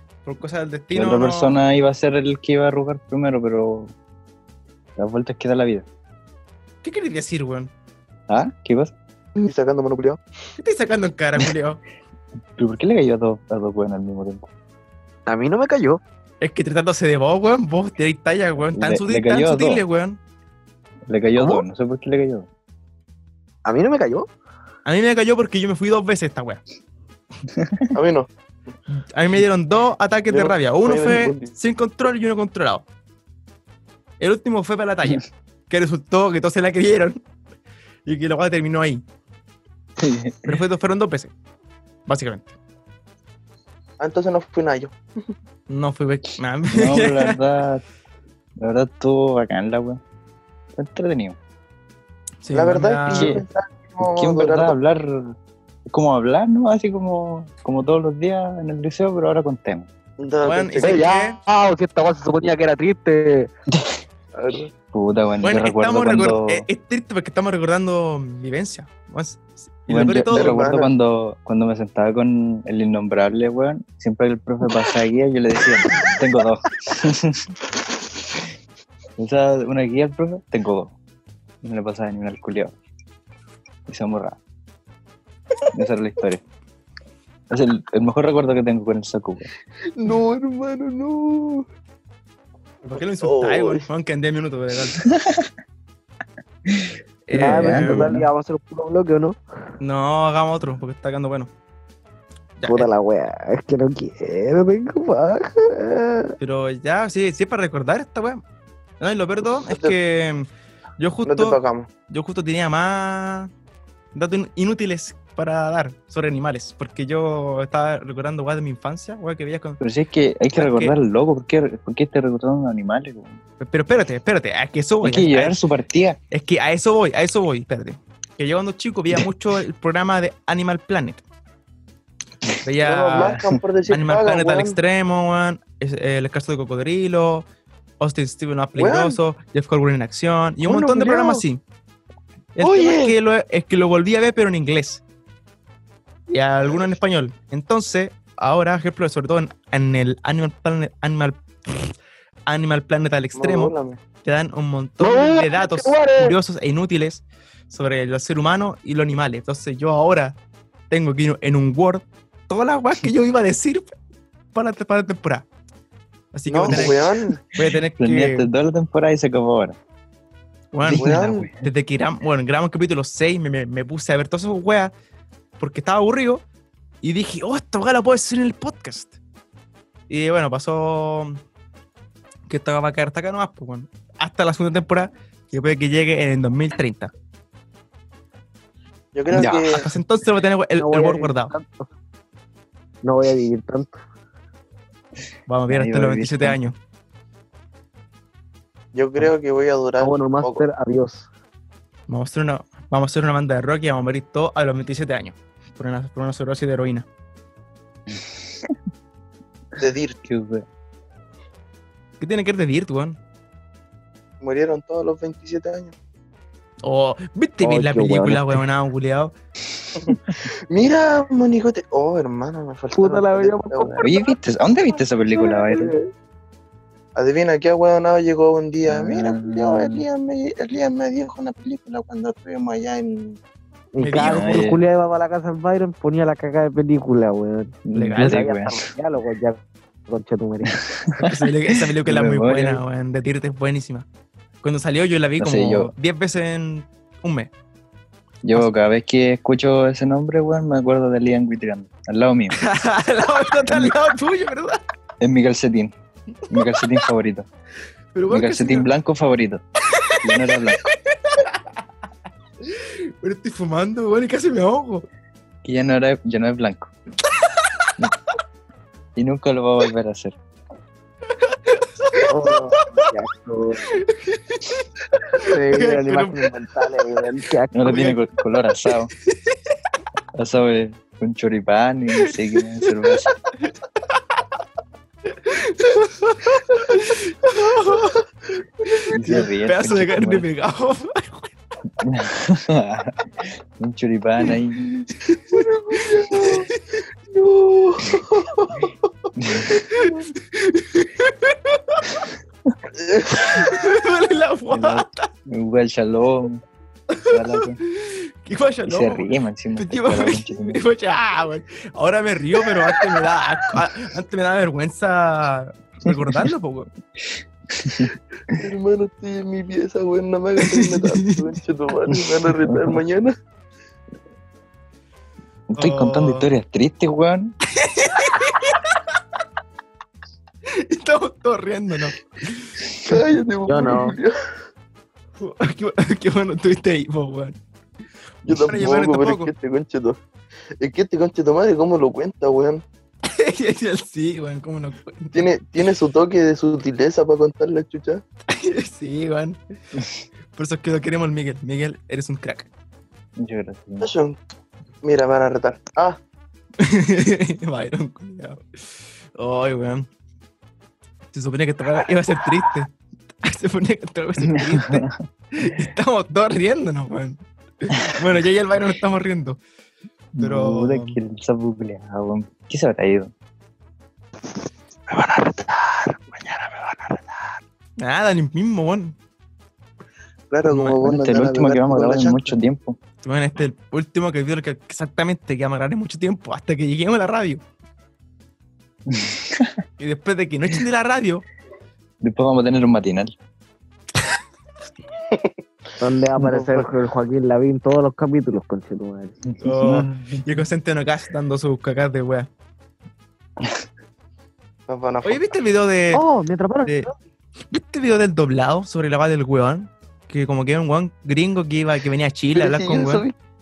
por cosas del la destino. otra no- persona iba a ser el que iba a arrugar primero, pero las vueltas que da la vida. ¿Qué querés decir, weón? ¿Ah? ¿Qué pasa? Y sacando monopolio. ¿Qué estás sacando en cara, Julio? ¿Pero por qué le cayó a dos, a dos weones al mismo tiempo? A mí no me cayó. es que tratándose de vos, weón, vos tiráis talla, weón, tan, Le- sutil- le tan cayó a dos. sutiles, weón. Le cayó a ¿Cómo? dos, no sé por qué le cayó a dos. A mí no me cayó. A mí me cayó porque yo me fui dos veces esta weón. A mí no. A mí me dieron dos ataques de Yo- rabia. Uno yo- fue yo- sin control y uno controlado. El último fue para la talla, que resultó que todos se la creyeron y que la weá terminó ahí. Pero fue, fueron dos veces, básicamente. Ah, entonces no fui nada yo. No fue. Nah, No, pero la verdad, la verdad estuvo bacán la weón. Fue entretenido. sí, la verdad weón, es que yo Sí. pensaba que que en íbamos a durar verdad dos- hablar, es como hablar, ¿no? Así como, como todos los días en el liceo, pero ahora con temas. dos- Bueno, y dos- sé Ey, que- ya, ah, que esta cosa se suponía que era triste. la verdad. Puta, weón. Bueno, yo recuerdo estamos cuando. recor- eh, es, es triste porque estamos recordando vivencia. weón. Y lo Weón, peor de yo, yo todo, recuerdo hermano. cuando, cuando me sentaba con el innombrable, weón. Siempre el profe pasaba guía y yo le decía, tengo dos. Usaba una guía el profe, tengo dos. No le pasaba ni una al culiao. Y se amorraba. Esa era la historia. Es el, el mejor recuerdo que tengo con el Saku, weón. No, hermano, no. ¿por qué lo insultáis, Oh. weón? Weón, quedan 10 minutos, pero dale. Eh, Ah, pero en total bueno. ya vamos a hacer un puro bloque, ¿o no? no, hagamos otro porque está quedando bueno. Ya, eh. Puta la wea, es que no quiero, tengo baja. Pero ya, sí, sí es para recordar esta weá. No, y lo peor de todo No es te- que yo No te justo, tocamos. yo justo tenía más datos in- inútiles para dar sobre animales. Porque yo estaba recordando weá de mi infancia, weá que veías con. Pero si es que hay que Es que- recordar al loco, ¿por qué, por qué te recordaron los animales, weón? Pero espérate, espérate, a que eso ah, voy. Hay que a- llevar su partida. Es que a eso voy, a eso voy, espérate. Que yo cuando chico veía mucho el programa de Animal Planet. No nos Veía marcan por decir Animal paga, Planet al weón. extremo, weón. es- eh, El escaso de cocodrilo. Austin Steven más peligroso. Jeff Colburn en acción. Y un Bueno, montón de culiao. programas así. El Oye. tema es que, lo, es que lo volví a ver, pero en inglés. Y alguno en español. Entonces, ahora, ejemplo, sobre todo en, en el Animal Planet, Animal, Animal Planet al extremo Modúlame. te dan un montón ¡No! de datos ¡Muere! curiosos e inútiles sobre el ser humano y los animales. Entonces yo ahora tengo que ir en un Word todas las weas que yo iba a decir para, la- para la temporada. Así que No, pues, voy, a tener, weón. voy a tener Planeaste que... toda la temporada y se acabó ahora. Bueno, weón. Digna, weón. desde que gram- bueno, grabamos el capítulo 6 me, me- me puse a ver todas esas weas porque estaba aburrido y dije, oh, esta wea la puedo decir en el podcast. Y bueno, pasó que esta va a caer hasta acá nomás, pues, bueno, hasta la segunda temporada que puede que llegue en el 2030. Yo creo Ya. que. Hasta ese entonces voy a tener el, el No voy a Word vivir guardado. tanto. No voy a vivir tanto. Vamos a ver Ahí hasta los voy a vivir 27 tanto. años. Yo creo que voy a durar. Ah, bueno, poco. Master, adiós. Vamos a hacer una, vamos a hacer una banda de rock y vamos a morir todos a los 27 años por una, por una sobredosis de heroína. De Dirt. Qué wea. ¿Qué tiene que ver de Dirt, weón? Murieron todos los 27 años. O, ¿viste Ay, bien la Oh, qué película, weón. este. weón? weón, culiao? Mira, monigote. Oh, hermano, me faltó. Puta la vida, por Oye, ¿viste? ¿a ¿dónde viste esa película, Byron? Adivina qué ahueonado llegó un día. Mira, Ah. Julio, Elías me, Elías me dijo una película cuando estuvimos allá en. Me Y claro, dijo, cuando eh. Julián iba para la casa del Byron, ponía la caca de película, weón. Legal, Yo sí, sabía weón. hasta los diálogos ya, conchetumere. Esa peli- esa película es muy Memoria. buena, weón. De Tirte es buenísima. Cuando salió yo la vi No como sé, yo- 10 veces en un mes. Yo cada vez que escucho ese nombre, weón, me acuerdo de Liam Witriano, al lado mío, al lado, está al lado tuyo, ¿verdad? en mi calcetín, mi calcetín favorito, Pero mi weón, que calcetín sí, blanco favorito. Yo no era blanco, pero estoy fumando, weón, y casi me ahogo. que ya no, era, ya no es blanco. Y nunca lo voy a volver a hacer. Oh, qué asco. Sí, Pero- la imagen mental, weón. eh, Qué asco. No lo tiene col- color asado. Asado de- con choripán y no sé qué más, cerveza. Y se ríe el Pedazo de conchetumare. carne pegado. un choripán ahí. No. Me duele la guata. Un guachalón. Y vaya, Y no. se ríe, man. encima. Yo me- Y fue, "Ah, weón". Ahora me río, pero antes me da, asco- a- antes me da vergüenza recordarlo, po, weón. Hermano, estoy en mi pieza, weón. No me hagas reírme tanto, conche tu madre, Me van a retar mañana. Estoy contando Oh. historias tristes, weón. Estamos todos riendo, ¿no? Cállate, weón. Yo no. Julio. Qué, bueno- qué bueno estuviste ahí, po, weón. Yo Bueno, yo tampoco, pero es tampoco. que este conche tu- Es que este conche tu madre, ¿cómo lo cuenta, weón? sí, weón, cómo no. Tiene, tiene su toque de sutileza para contar la chucha. Sí, weón. Por eso es que lo queremos al Miguel. Miguel, eres un crack. Yo creo que no. Yo- Mira, me van a retar. Ah, Byron, cuidado. Ay, weón. Se suponía que esta palabra iba a ser triste. se ponía a cantar algo así triste. Y Estamos todos riéndonos, weón. Bueno, yo y el Byron nos estamos riendo. Pero- Puta que el sapo culiao, weón. ¿Qué se habrá ido? Me van a retar. Mañana me van a retar. Nada, ni mismo, weón. Claro, como Bueno, vos no Este es te el van a último que pegar vamos a con la grabar en llanta. mucho tiempo. Bueno, este es el último capítulo que exactamente que vamos a grabar en mucho tiempo, hasta que lleguemos a la radio. y después de que no echen de la radio, Después vamos a tener un matinal. ¿Dónde va a aparecer No, el Joaquín Lavín todos los capítulos, conchetumadre? Oh. y el Constantino Cash dando sus cacas de weá. Nos van a Oye, fuck. ¿viste el video de. ¡Oh, me atraparon! de- ¿Viste el video del doblado sobre la va del weón? Que como que era un weón gringo que iba, que venía a Chile a hablar con weón.